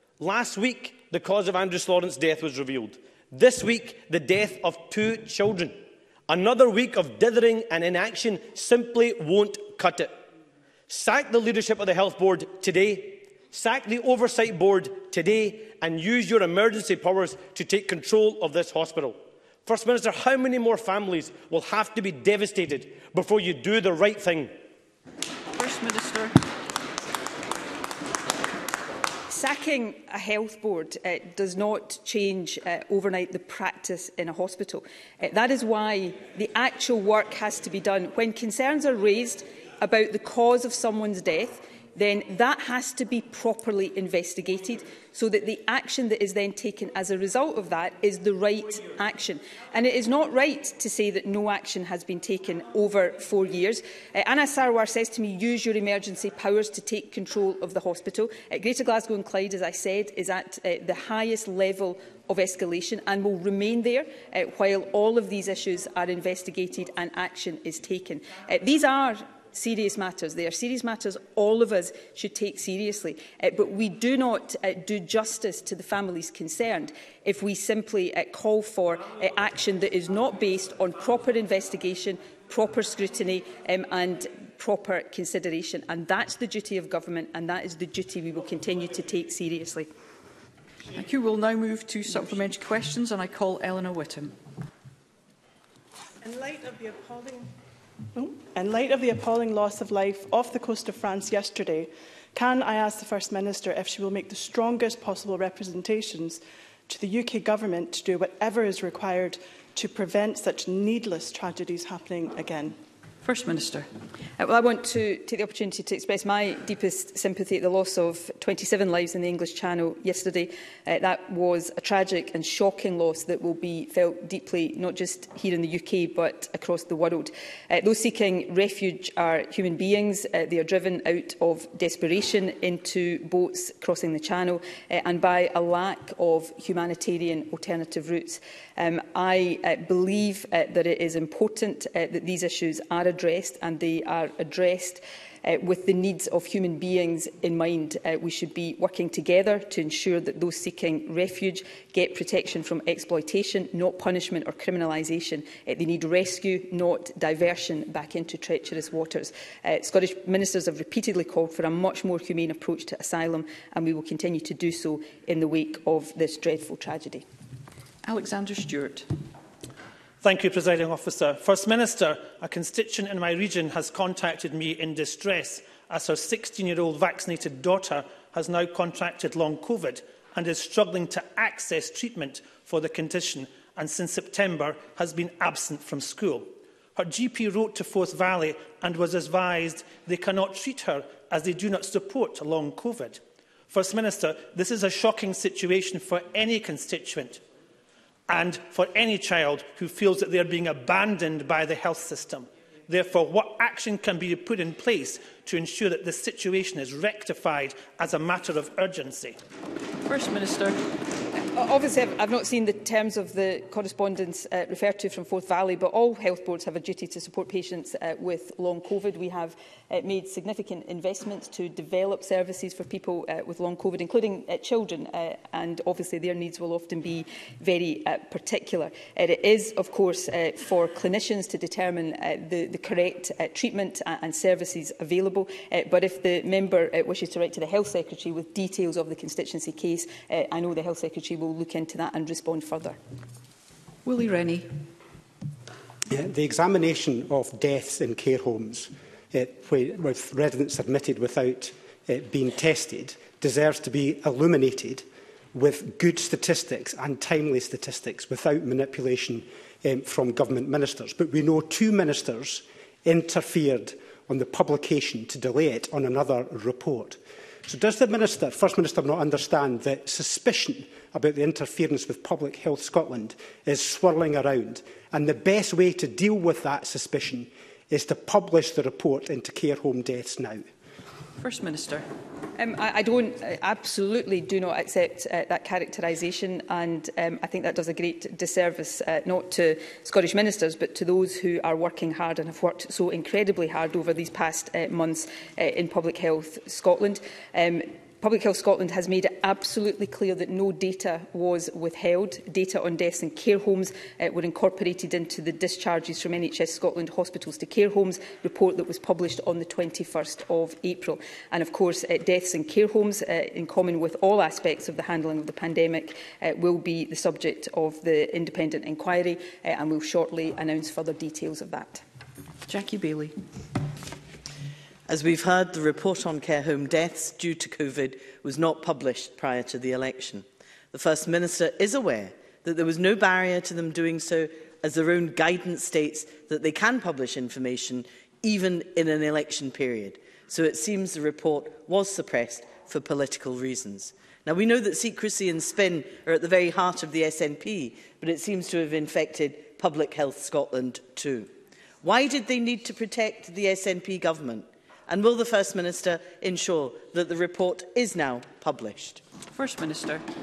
Last week, the cause of Andrew Lawrence's death was revealed. This week, the death of two children. Another week of dithering and inaction simply won't cut it. Sack the leadership of the health board today, sack the oversight board today, and use your emergency powers to take control of this hospital. First Minister, how many more families will have to be devastated before you do the right thing? First Minister. Sacking a health board uh, does not change uh, overnight the practice in a hospital. Uh, that is why the actual work has to be done. When concerns are raised about the cause of someone's death, then that has to be properly investigated so that the action that is then taken as a result of that is the right action. And it is not right to say that no action has been taken over four years. Uh, Anna Sarwar says to me, use your emergency powers to take control of the hospital. Uh, Greater Glasgow and Clyde, as I said, is at uh, the highest level of escalation and will remain there uh, while all of these issues are investigated and action is taken. Uh, these are serious matters. They are serious matters all of us should take seriously. Uh, but we do not uh, do justice to the families concerned if we simply uh, call for uh, action that is not based on proper investigation, proper scrutiny um, and proper consideration. And that's the duty of government and that is the duty we will continue to take seriously. Thank you. We'll now move to supplementary questions and I call Eleanor Whittam. In light of the appalling In light of the appalling loss of life off the coast of France yesterday, can I ask the First Minister if she will make the strongest possible representations to the UK Government to do whatever is required to prevent such needless tragedies happening again? First Minister. Uh, well, I want to take the opportunity to express my deepest sympathy at the loss of 27 lives in the English Channel yesterday. Uh, that was a tragic and shocking loss that will be felt deeply, not just here in the UK, but across the world. Uh, those seeking refuge are human beings. Uh, they are driven out of desperation into boats crossing the Channel uh, and by a lack of humanitarian alternative routes. Um, I uh, believe uh, that it is important uh, that these issues are addressed and they are addressed uh, with the needs of human beings in mind. Uh, we should be working together to ensure that those seeking refuge get protection from exploitation, not punishment or criminalisation. Uh, they need rescue, not diversion back into treacherous waters. Uh, Scottish ministers have repeatedly called for a much more humane approach to asylum, and we will continue to do so in the wake of this dreadful tragedy. Alexander Stewart. Thank you, Presiding Officer. First Minister, a constituent in my region has contacted me in distress as her 16-year-old vaccinated daughter has now contracted long COVID and is struggling to access treatment for the condition and since September has been absent from school. Her GP wrote to Forth Valley and was advised they cannot treat her as they do not support long COVID. First Minister, this is a shocking situation for any constituent and for any child who feels that they are being abandoned by the health system. Therefore, what action can be put in place to ensure that the situation is rectified as a matter of urgency? First Minister obviously, I've, I've not seen the terms of the correspondence uh, referred to from Forth Valley, but all health boards have a duty to support patients uh, with long COVID. We have uh, made significant investments to develop services for people uh, with long COVID, including uh, children, uh, and obviously their needs will often be very uh, particular. Uh, it is, of course, uh, for clinicians to determine uh, the, the correct uh, treatment uh, and services available, uh, but if the member uh, wishes to write to the Health Secretary with details of the constituency case, uh, I know the Health Secretary will look into that and respond further. Willie Rennie. Yeah, the examination of deaths in care homes uh, with residents admitted without uh, being tested deserves to be illuminated with good statistics and timely statistics without manipulation um, from government ministers. But we know two ministers interfered on the publication to delay it on another report. So does the minister, First Minister not understand that suspicion about the interference with Public Health Scotland is swirling around. And the best way to deal with that suspicion is to publish the report into care home deaths now. First Minister. Um, I, I don't, I absolutely do not accept uh, that characterisation and um, I think that does a great disservice uh, not to Scottish Ministers but to those who are working hard and have worked so incredibly hard over these past uh, months uh, in Public Health Scotland. Um, Public Health Scotland has made it absolutely clear that no data was withheld. Data on deaths in care homes uh, were incorporated into the discharges from NHS Scotland hospitals to care homes report that was published on the 21st of April. And of course, uh, deaths in care homes, uh, in common with all aspects of the handling of the pandemic, uh, will be the subject of the independent inquiry uh, and we'll shortly announce further details of that. Jackie Bailey. As we've heard, the report on care home deaths due to COVID was not published prior to the election. The First Minister is aware that there was no barrier to them doing so as their own guidance states that they can publish information even in an election period. So it seems the report was suppressed for political reasons. Now, we know that secrecy and spin are at the very heart of the SNP, but it seems to have infected Public Health Scotland too. Why did they need to protect the SNP government? And will the First Minister ensure that the report is now published? First Minister.